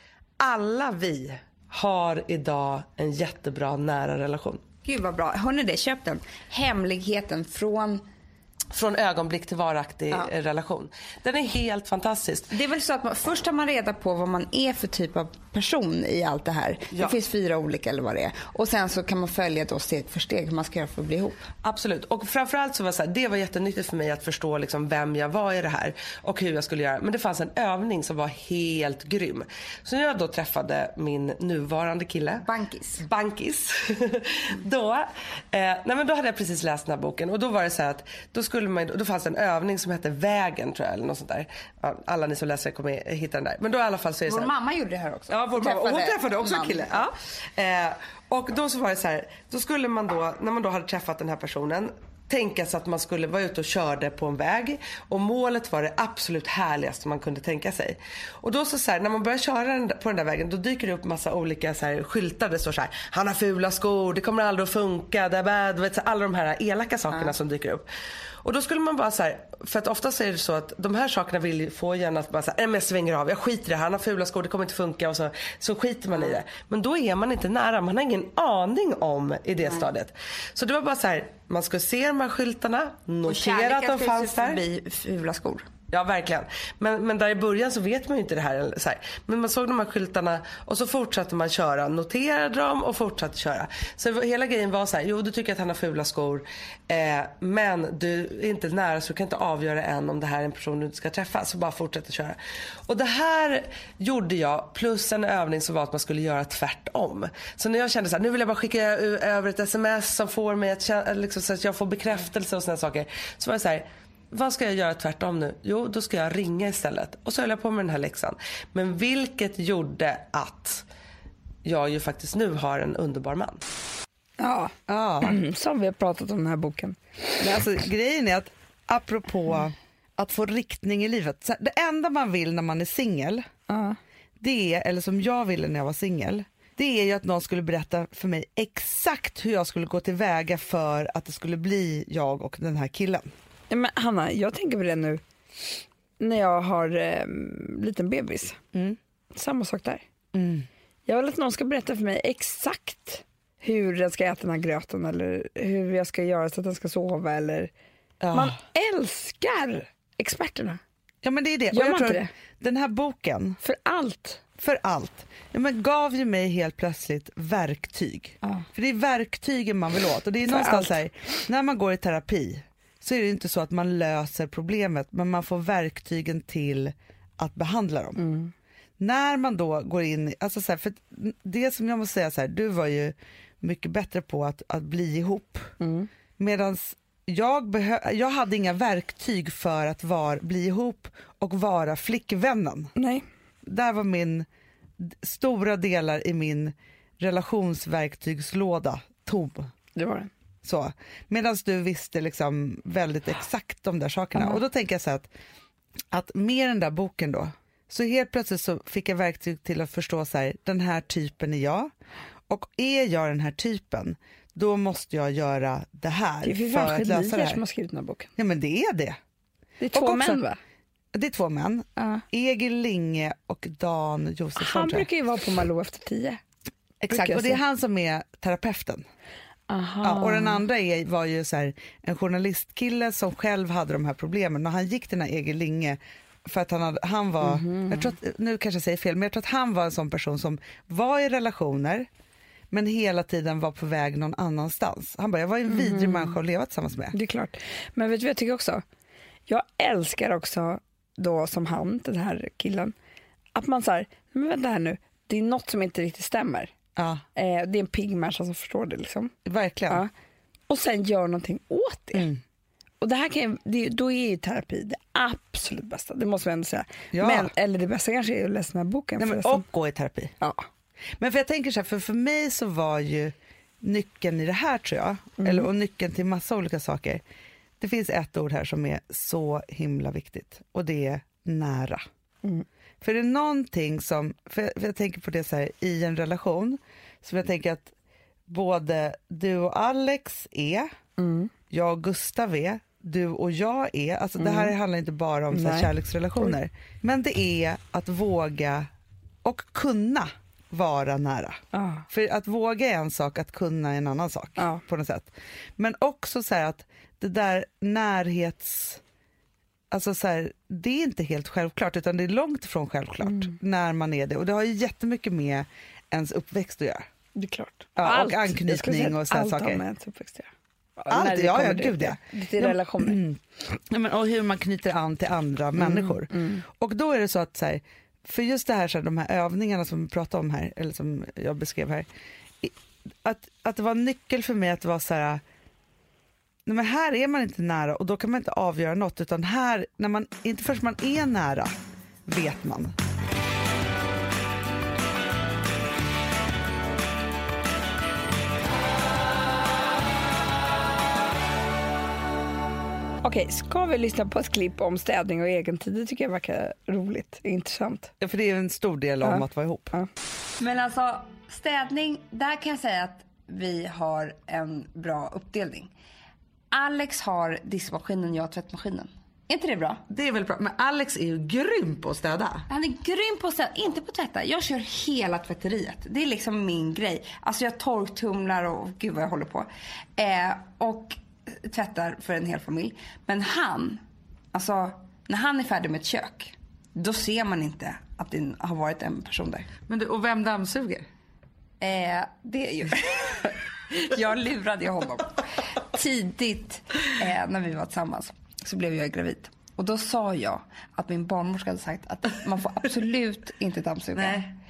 Alla vi har idag en jättebra nära relation. Gud vad bra. Hörrni det, köp den. Hemligheten från... Från ögonblick till varaktig Ja. eh, relation. Den är helt fantastisk. Det är väl så att man, först tar man reda på vad man är för typ av person i allt det här. Ja. Det finns fyra olika eller vad det är. Och sen så kan man följa då steg för steg hur man ska göra för att bli ihop. Absolut. Och framförallt så var det, så här, det var jättenyttigt för mig att förstå liksom vem jag var i det här och hur jag skulle göra. Men det fanns en övning som var helt grym. Så när jag då träffade min nuvarande kille. Bankis. Bankis. då Eh, nej men då hade jag precis läst den här boken och då var det så här att då, skulle man, då fanns det en övning som hette Vägen tror jag eller något sånt där. Ja, Alla ni som läser kommer hitta den där. Men då i alla fall så är det så Vår här, mamma gjorde det här också. Ja, vår mamma. Och hon träffade också en man. kille. Ja. Eh, och då så var det så här, då skulle man då, när man då hade träffat den här personen, tänka sig att man skulle vara ute och körde på en väg och målet var det absolut härligaste man kunde tänka sig. Och då så, så här, när man börjar köra den där- på den där vägen då dyker det upp massa olika så här, skyltar. Det står så här, han har fula skor, det kommer aldrig att funka, da, ba, du vet, så här, alla de här elaka sakerna som dyker upp. Och då skulle man bara så här, för att ofta så är det så att de här sakerna vill ju få gärna att bara så här, "Nej, men jag svänger av, jag skiter i det här, han har fula skor, det kommer inte funka och så, så skiter man i det. Men då är man inte nära, man har ingen aning om i det stadiet. Så det var bara så här, man skulle se de här skyltarna, notera att de fanns där. förbi fula skor. Ja verkligen. Men, men där i början så vet man ju inte det här. eller Så här. Men man såg de här skyltarna och så fortsatte man köra. Noterade dem och fortsatte köra. Så det var- hela grejen var så här. Jo du tycker att han har fula skor. Eh, men du är inte nära så du kan inte avgöra än om det här är en person du inte ska träffa. Så bara fortsätt att köra. Och det här gjorde jag plus en övning som var att man skulle göra tvärtom. Så när jag kände så här, nu vill jag bara skicka ö- över ett sms som får mig att känna, liksom, så att jag får bekräftelse och sådana saker. Så var det så här. Vad ska jag göra tvärtom nu? Jo, då ska jag ringa istället. Och så höll jag på med den här läxan. Men vilket gjorde att jag ju faktiskt nu har en underbar man. Ja, Ja. som vi har pratat om den här boken. Men alltså, grejen är att apropå att få riktning i livet. Så här, det enda man vill när man är singel, det är, eller som jag ville när jag var singel, det är ju att någon skulle berätta för mig exakt hur jag skulle gå tillväga för att det skulle bli jag och den här killen. Ja, men Hanna, jag tänker på det nu när jag har eh, liten bebis. Samma sak där. Mm. Jag vill att någon ska berätta för mig exakt hur den ska äta den här gröten eller hur jag ska göra så att den ska sova. Eller... Man älskar experterna Ja men det är det. Och Gör man tror inte att Den här boken, för allt. för allt, ja, men gav ju mig helt plötsligt verktyg. För det är verktygen man vill åt. Och det är någonstans allt. så här, när man går i terapi så är det ju inte så att man löser problemet men man får verktygen till att behandla dem. När man då går in, i- alltså så här, för det som jag måste säga så här, du var ju mycket bättre på att, att bli ihop. Medan jag, behö- jag hade inga verktyg för att var, bli ihop och vara flickvännen Nej. där var min stora delar i min relationsverktygslåda tom. Det var det. Så. Medan du visste liksom väldigt exakt de där sakerna. Och då tänker jag så här att, att med den där boken då, så helt plötsligt så fick jag verktyg till att förstå så här, den här typen är jag. Och är jag den här typen, då måste jag göra det här Det är för för fan att lösa det genier som här. har skrivit den här boken. Ja men det är det. Det är två också- män va? Det är två män, Ja. Egil Linge och Dan Josefsson Han tror jag. brukar ju vara på Malou efter tio. brukar Exakt, jag och det är se. han som är terapeuten. Aha. Ja, och den andra är, var ju så här, en journalistkille som själv hade de här problemen och han gick till den här Egil Linge för att han, hade, han var, jag tror att, nu kanske jag säger fel, men jag tror att han var en sån person som var i relationer men hela tiden var på väg någon annanstans. Han bara, jag var en vidrig människa att leva tillsammans med. Det är klart. Men vet du vad jag tycker också? Jag älskar också då som han, den här killen, att man säger, men vänta här nu, det är något som inte riktigt stämmer. Ja, Eh, det är en pigg människa som förstår det liksom. verkligen. Ja. Och sen gör någonting åt det. Mm. Och det här kan ju, det, då är ju terapi det absolut bästa, det måste man ändå säga. Ja. Men, eller det bästa kanske är att läsa den här boken Nej, men, förresten. och gå i terapi. ja. Men för jag tänker så här, för, för mig så var ju nyckeln i det här tror jag, eller, och nyckeln till massa olika saker. Det finns ett ord här som är så himla viktigt och det är nära. För det är någonting som, för jag, för jag tänker på det så här i en relation, som jag tänker att både du och Alex är, jag och Gustav är, du och jag är, alltså det här handlar inte bara om så här Nej. kärleksrelationer, men det är att våga och kunna vara nära. Ja. För att våga är en sak, att kunna är en annan sak. Ja. på något sätt. Men också så här att det där närhets... Alltså så här, det är inte helt självklart, utan det är långt ifrån självklart Mm. när man är det. Och det har ju jättemycket med ens uppväxt att göra. Det är klart. Ja, och Jag skulle anknytning säga att och såna allt saker. har med ens uppväxt att göra. Allt, När det ja, ja, kommer dit, gud, ja. det- Till relationer. Ja, men, och hur man knyter an till andra människor. Och då är det så att, så här, för just det här, så här, de här övningarna som vi pratar om här, eller som jag beskrev här, i- att, att det var en nyckel för mig att vara så här, nej men här är man inte nära och då kan man inte avgöra något utan här, när man, inte först man är nära, vet man. Okej, ska vi lyssna på ett klipp om städning och egentid? Det tycker jag verkar roligt, intressant. Ja, för det är en stor del om att vara ihop. Men alltså städning, där kan jag säga att vi har en bra uppdelning. Alex har diskmaskinen och jag har tvättmaskinen. Är inte det bra? Det är väl bra. Men Alex är ju grym på att städa. Han är grym på att städa, inte på att tvätta. Jag kör hela tvätteriet. Det är liksom min grej. Alltså jag torktumlar och gud vad jag håller på. Eh, och tvättar för en hel familj. Men han, alltså när han är färdig med ett kök, då ser man inte att det har varit en person där. Men du, och vem dammsuger? Eh, det är ju... jag lurade ju honom. Tidigt eh, när vi var tillsammans så blev jag gravid. Och då sa jag att min barnmorska hade sagt att man får absolut inte dammsuga. Nej.